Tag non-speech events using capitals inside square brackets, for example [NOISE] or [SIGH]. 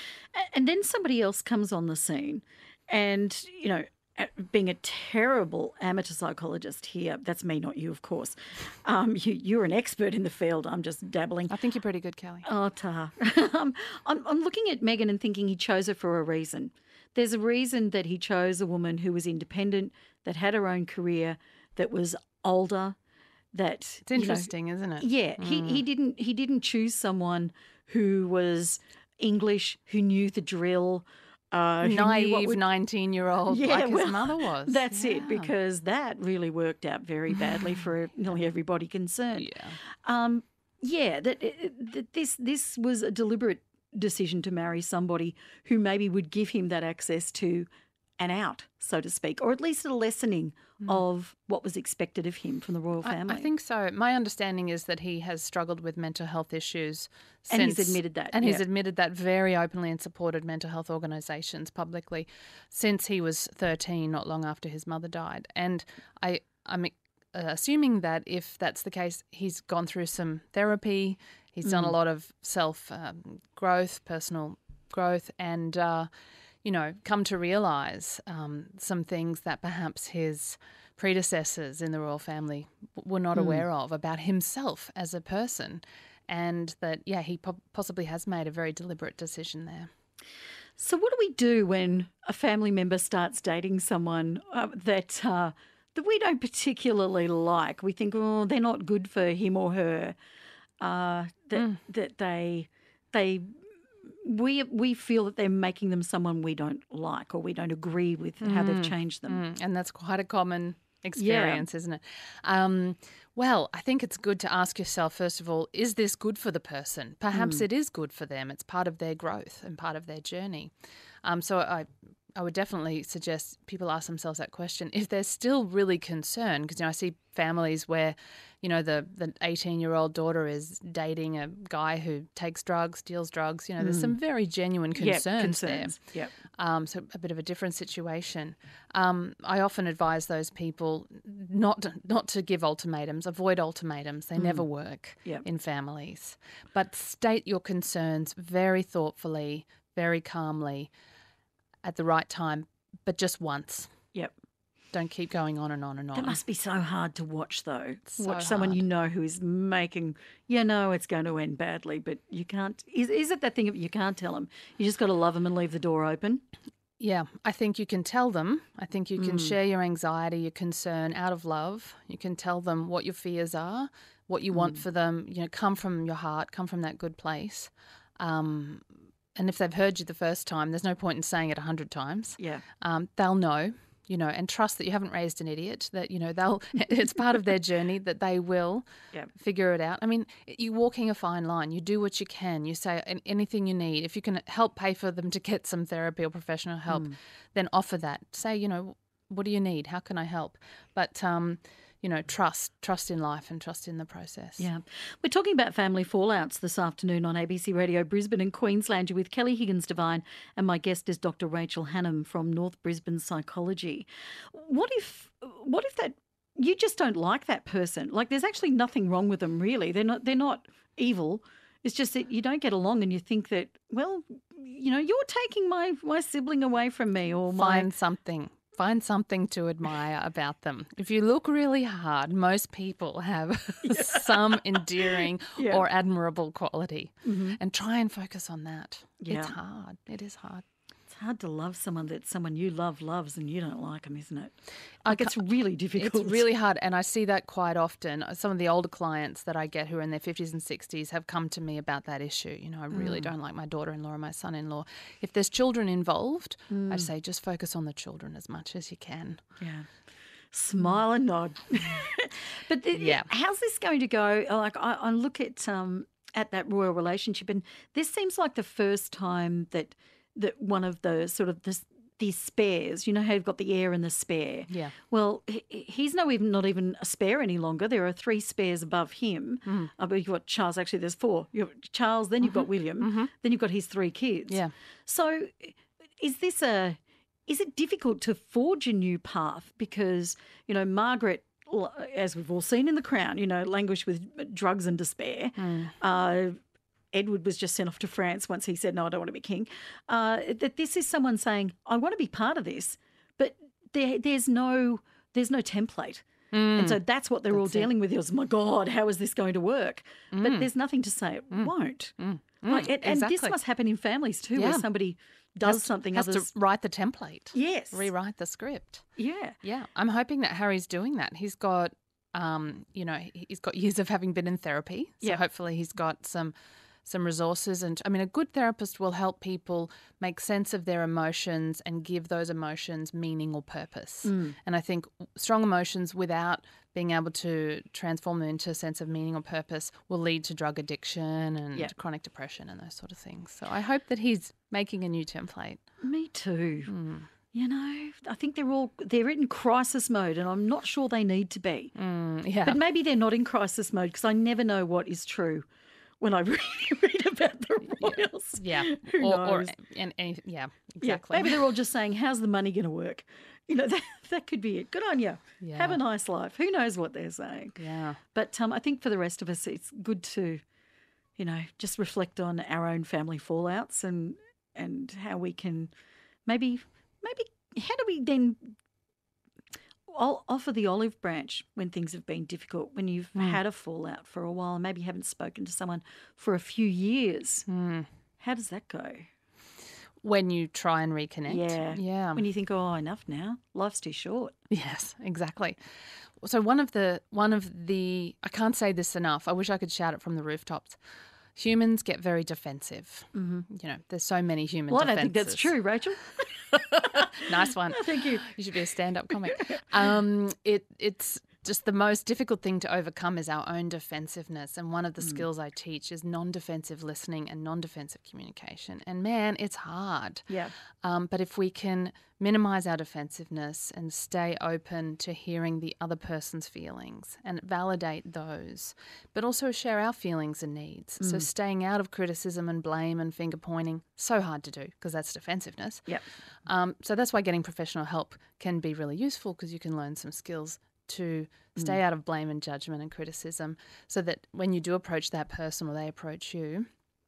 And then somebody else comes on the scene, and you know, being a terrible amateur psychologist here, that's me, not you, of course. Um, you, you're an expert in the field. I'm just dabbling. I think you're pretty good, Kelly. Oh, ta. [LAUGHS] um, I'm, I'm looking at Meghan and thinking he chose her for a reason. There's a reason that he chose a woman who was independent, that had her own career, that was older, that It's you know, interesting, isn't it? yeah, he, he didn't he didn't choose someone who was English, who knew the drill, uh, who knew what Naive would- 19 year old Yeah, like his mother was. That's it, because that really worked out very badly [LAUGHS] for nearly everybody concerned. Yeah. Um, yeah, that, that this this was a deliberate decision to marry somebody who maybe would give him that access to an out, so to speak, or at least a lessening of what was expected of him from the royal Hmm. I- family. I, think so. My understanding is that he has struggled with mental health issues. And he's admitted that, And he's admitted that very openly and supported mental health organisations publicly since he was 13, not long after his mother died. And I, I'm uh, assuming that if that's the case, he's gone through some therapy, he's done a Mm. lot of self um, growth, personal growth, and, uh, you know, come to realise um, some things that perhaps his predecessors in the royal family were not aware of about himself as a person. And that, yeah, he po- possibly has made a very deliberate decision there. So, what do we do when a family member starts dating someone uh, that uh, that we don't particularly like? We think, oh, they're not good for him or her. Uh, that that they they we we feel that they're making them someone we don't like or we don't agree with how they've changed them. Mm, and that's quite a common experience, isn't it? Um, well, I think it's good to ask yourself, first of all, is this good for the person? Perhaps it is good for them. It's part of their growth and part of their journey. Um, so I, I would definitely suggest people ask themselves that question if they're still really concerned. Because you know, I see families where, you know, the the eighteen year old daughter is dating a guy who takes drugs, deals drugs. You know, there's some very genuine concerns, there. concerns. Yeah. Um, so a bit of a different situation. Um, I often advise those people not to, not to give ultimatums. Avoid ultimatums; they never work Yep. in families. But state your concerns very thoughtfully, very calmly, at the right time, but just once. Yep. Don't keep going on and on and on. That must be so hard to watch, though. So watch someone hard. you know who is making, you know, it's going to end badly, but you can't. Is, is it that thing of you can't tell them? You just got to love them and leave the door open. Yeah, I think you can tell them. I think you can share your anxiety, your concern out of love. You can tell them what your fears are, what you want for them. You know, come from your heart, come from that good place. Um, and if they've heard you the first time, there's no point in saying it a hundred times. Yeah. Um, they'll know, you know, and trust that you haven't raised an idiot. That you know they'll. [LAUGHS] it's part of their journey that they will Yeah. figure it out. I mean, you're walking a fine line. You do what you can. You say anything you need. If you can help pay for them to get some therapy or professional help, then offer that. Say, you know, what do you need? How can I help? But um, you know, trust, trust in life and trust in the process. Yeah. We're talking about family fallouts this afternoon on ABC Radio Brisbane and Queensland. You're with Kelly Higgins Devine, and my guest is Dr. Rachel Hannam from North Brisbane Psychology. What if, what if that, you just don't like that person? Like there's actually nothing wrong with them, really. They're not, they're not evil. It's just that you don't get along and you think that, well, you know, you're taking my, my sibling away from me or my. Find something. Find something to admire about them. If you look really hard, most people have [LAUGHS] some endearing Yeah. or admirable quality. Mm-hmm. And try and focus on that. Yeah. It's hard. It is hard. It's hard to love someone that someone you love loves and you don't like them, isn't it? Like it's really difficult. It's [LAUGHS] really hard, and I see that quite often. Some of the older clients that I get who are in their 50s and 60s have come to me about that issue. You know, I really Mm. don't like my daughter in law or my son in law. If there's children involved, Mm. I'd say just focus on the children as much as you can. Yeah. Smile and nod. [LAUGHS] but the, Yeah. how's this going to go? Like I, I look at um at that royal relationship, and this seems like the first time that that one of the sort of this these spares, you know how you've got the heir and the spare. Yeah. Well, he's no even not even a spare any longer. There are three spares above him. Mm. Uh, but you've got Charles. Actually, there's four. You've got Charles, then you've got William, then you've got his three kids. Mm-hmm. Yeah. So, is this a is it difficult to forge a new path because you know Margaret, as we've all seen in The Crown, you know, languished with drugs and despair. Hmm. Uh, Edward was just sent off to France once he said, "No, I don't want to be king." Uh, that this is someone saying, "I want to be part of this," but there, there's no there's no template. And so that's what they're all Hmm. That's it. dealing with. Is my God, how is this going to work? But there's nothing to say it won't. Like, and, and this Hmm. must happen in families too, where somebody does something has others. to write the template. Yes. Rewrite the script. Yeah. Yeah, I'm hoping that Harry's doing that. He's got, um, you know, he- he's got years of having been in therapy, so Yeah. hopefully he's got some some resources. And I mean, a good therapist will help people make sense of their emotions and give those emotions meaning or purpose. Mm. And I think strong emotions without being able to transform them into a sense of meaning or purpose will lead to drug addiction and Yeah. chronic depression and those sort of things. So I hope that he's making a new template. Me too. Mm. You know, I think they're all they're in crisis mode, and I'm not sure they need to be. Mm, yeah. But maybe they're not in crisis mode because I never know what is true when I [LAUGHS] read, read about the royals. Yeah. [LAUGHS] Who or, or knows? and, and yeah, Yeah, exactly. maybe they're all [LAUGHS] just saying, "How's the money going to work?" You know, that, that could be it. Good on you. Yeah. Have a nice life. Who knows what they're saying? yeah. But um, I think for the rest of us, it's good to, you know, just reflect on our own family fallouts and and how we can maybe maybe how do we then o- offer the olive branch when things have been difficult when you've had a fallout for a while and maybe you haven't spoken to someone for a few years Mm. how does that go When you try and reconnect. yeah Yeah. when you think oh enough now life's too short Yes, exactly. So one of the one of the I can't say this enough. I wish I could shout it from the rooftops. Humans get very defensive. Mm-hmm. You know, there's so many human. well i don't think that's true rachel [LAUGHS] [LAUGHS] nice one. [LAUGHS] thank you You should be a stand-up comic. Um, it it's just the most difficult thing to overcome is our own defensiveness, and one of the Mm. skills I teach is non-defensive listening and non-defensive communication. And man, it's hard. yeah Um, but if we can minimize our defensiveness and stay open to hearing the other person's feelings and validate those, but also share our feelings and needs. So staying out of criticism and blame and finger pointing, so hard to do because that's defensiveness. yeah Um, so that's why getting professional help can be really useful because you can learn some skills to mm. stay out of blame and judgment and criticism so that when you do approach that person or they approach you,